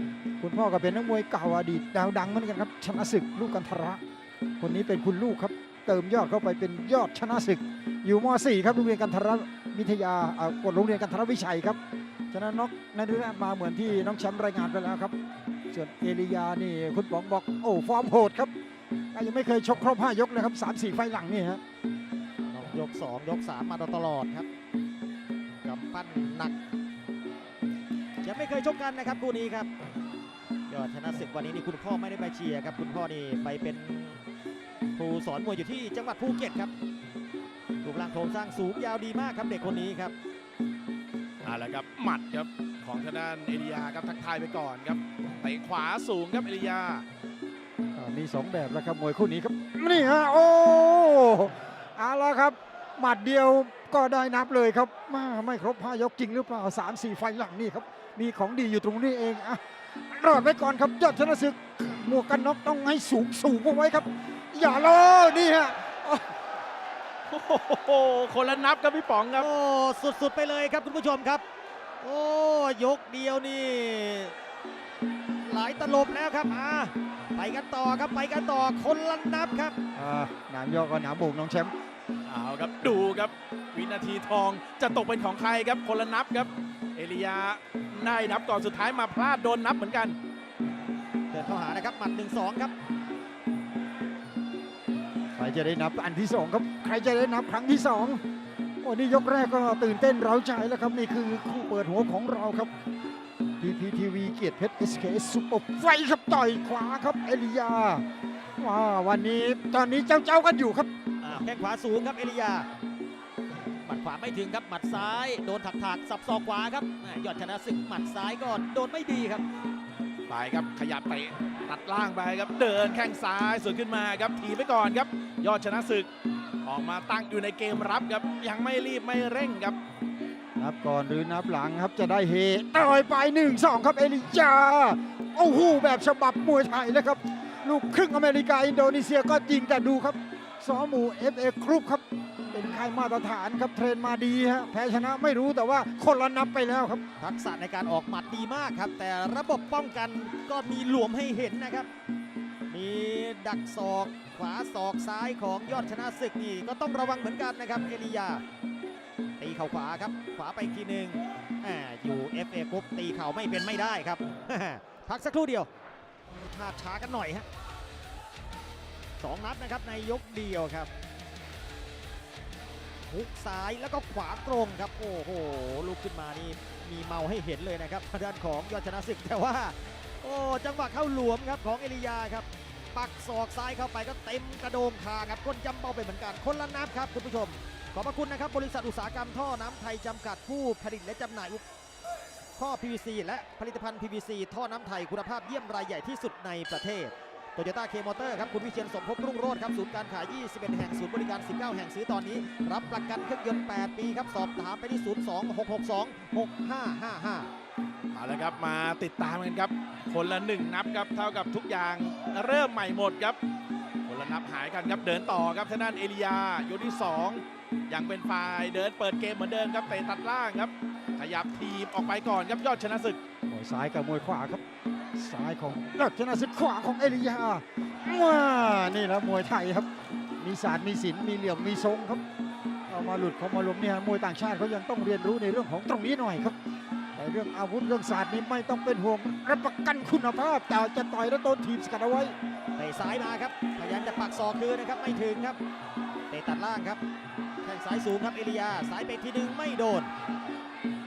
คุณพ่อก็เป็นนักมวยเก่าอดีตดาวดังเหมือนกันครับ ชนะศึกลูกกันทระ คนนี้เป็นคุณลูกครับ เติมยอดเข้าไปเป็นยอดชนะศึก อยู่ม .4 ครับโรงเรียนกันทรวิทยาอ่ากฎโรงเรียนกันทรวิชัยครับชนะน็อกในเรื่อมาเหมือนที่น้องแชมป์รายงานไปแล้วครับ ส่วนเอลียานี่คุณป๋องบอกโอ้ฟอร์มโหดครับยังไม่เคยชกครบ5ยกเลยครับ3 4ไฟหลังนี่ฮะ ยก 2 ยก 3 มาโดยตลอดครับกำปั้นหนัก ยังไม่เคยชกกันนะครับคู่นี้ครับยอดชนะศึกวันนี้นี่คุณพ่อไม่ได้ไปเชียร์ครับ คุณพ่อนี่ไปเป็นครูสอนมวยอยู่ที่จังหวัดภูเก็ตครับรูปร่างโครงสร้างสูงยาวดีมากครับเด็กคนนี้ครับเอาละครับหมัดครับของทางด้านเอริยาครับทักทายไปก่อนครับเตะขวาสูงครับเอริยาอ่ามีสองแบบแล้วครับมวยคู่นี้ครับนี่ฮะโอ้เอาละครับ หมัดเดียวก็ได้นับเลยครับมาไม่ครบ5ยกจริงหรือเปล่า3 4ไฟล์หลังนี่ครับมีของดีอยู่ตรงนี้เองอะรอดไว้ก่อนครับยอดชนะศึกหมวกกันน็อกต้องให้สูงสูงเอาไว้ครับ อย่าเลยนี่ฮะโอ้โหคนละนับครับพี่ป๋องครับโอ้สุดๆไปเลยครับคุณผู้ชมครับ โอ้ยกเดียวนี่ หลายตลบแล้วครับอ่าไปกันต่อครับไปกันต่อคนละนับครับอ่าหนามยอกก็หนามบุกน้องแชมป์ เอาครับดูครับ วินาทีทองจะตกเป็นของใครครับคนละนับครับ เอริยาได้นับก่อนสุดท้ายมาพลาดโดนนับเหมือนกันเดินเข้าหานะครับหมัดหนึ่งสองครับใครจะได้นับอันที่สองครับใครจะได้นับครั้งที่สองโอ้นี่ยกแรกก็ตื่นเต้นเร้าใจแล้วครับนี่คือคู่เปิดหัวของเราครับ PPTV เกียรติเพชร SKS ซุปเปอร์ไฟท์ครับต่อยขวาครับเอลิยาว้าวันนี้ตอนนี้เจ้าเจ้าๆกันอยู่ครับอ่า แข้งขวาสูงครับเอลิยาหมัดขวาไม่ถึงครับหมัดซ้ายโดนถักถากๆสับศอกขวาครับแม่ยอดชนะศึกหมัดซ้ายก็โดนไม่ดีครับไปครับขยับไปตัดล่างไปครับเดินแข้งซ้ายสวนขึ้นมาครับถีบไปก่อนครับ ยอดชนะศึก ออกมาตั้งอยู่ในเกมรับครับยังไม่รีบไม่เร่งครับ นับก่อนหรือนับหลังครับจะได้เฮต่อยไป1 2 ครับเอลิยาโอ้โหแบบฉบับมวยไทยเลยครับ ลูกครึ่งอเมริกาอินโดนีเซียก็จริงแต่ดูครับ ซอหมู FA ครุปครับ เป็นค่ายมาตรฐานครับเทรนมาดีฮะแพ้ชนะไม่รู้แต่ว่าคนละนับไปแล้วครับ ทักษะในการออกหมัดดีมากครับ แต่ระบบป้องกันก็มีหลวมให้เห็นนะครับ มีดักศอกขวาศอกซ้ายของยอดชนะศึกนี่ก็ต้องระวังเหมือนกันนะครับเอลิยาตีเข่าขวาครับ ขวาไปอีกทีหนึ่งแหมอยู่ FA กรุ๊ปตีเข่าไม่เป็นไม่ได้ครับ พักสักครู่เดียวภาพช้ากันหน่อยฮะ สองนัดนะครับในยกเดียวครับฮุกซ้ายแล้วก็ขวาตรงครับ โอ้โหลุกขึ้นมานี่มีเมาให้เห็นเลยนะครับทางด้านของยอดชนะศึกแต่ว่า โอ้จังหวะเข้าหลวมครับของเอลิยาครับ ปักศอกซ้ายเข้าไปก็เต็มกระโดงคาครับก้นจำเป้าไปเหมือนกัน คนละนับครับคุณผู้ชม ขอบพระคุณนะครับ บริษัทอุตสาหกรรมท่อน้ำไทยจำกัดผู้ผลิตและจำหน่ายท่อ PVC และผลิตภัณฑ์ PVC ท่อน้ำไทยคุณภาพเยี่ยมรายใหญ่ที่สุดในประเทศ โตโยต้าเคมอเตอร์ครับ คุณวิเชียนสมภพรุ่งโรจน์ครับ ศูนย์การขาย 21 แห่ง ศูนย์บริการ 19 แห่งซื้อตอนนี้ รับประกันเครื่องยนต์ 8 ปีครับ สอบถามไปที่ 02-662-6555เอาละครับ มาติดตามกันครับ คนละหนึ่งนับครับ เท่ากับทุกอย่างเริ่มใหม่หมดครับ คนละนับหายกันครับ เดินต่อครับทางด้านเอลียายกที่สองยังเป็นฝ่ายเดินเปิดเกมเหมือนเดิมครับเตะตัดล่างครับ ขยับทีบออกไปก่อนครับยอดชนะศึกมวยซ้ายกับมวยขวาครับซ้ายของยอดชนะศึกขวาของเอลิยาว้านี่แหละมวยไทยครับ มีศาสตร์มีศิลป์มีเหลี่ยมมีทรงครับเอามาหลุดเขามาลมเนี่ยมวยต่างชาติเขายังต้องเรียนรู้ในเรื่องของตรงนี้หน่อยครับ แต่เรื่องอาวุธเรื่องศาสตร์นี้ไม่ต้องเป็นห่วงรับประกันคุณภาพแต่จะต่อยแล้วโดนทีมสกัดเอาไว้เตะซ้ายมาครับพยายามจะปักศอกคืนนะครับไม่ถึงครับเตะตัดล่างครับแข้งซ้ายสูงครับเอลียาสายไปทีหนึ่งไม่โดนสร้าง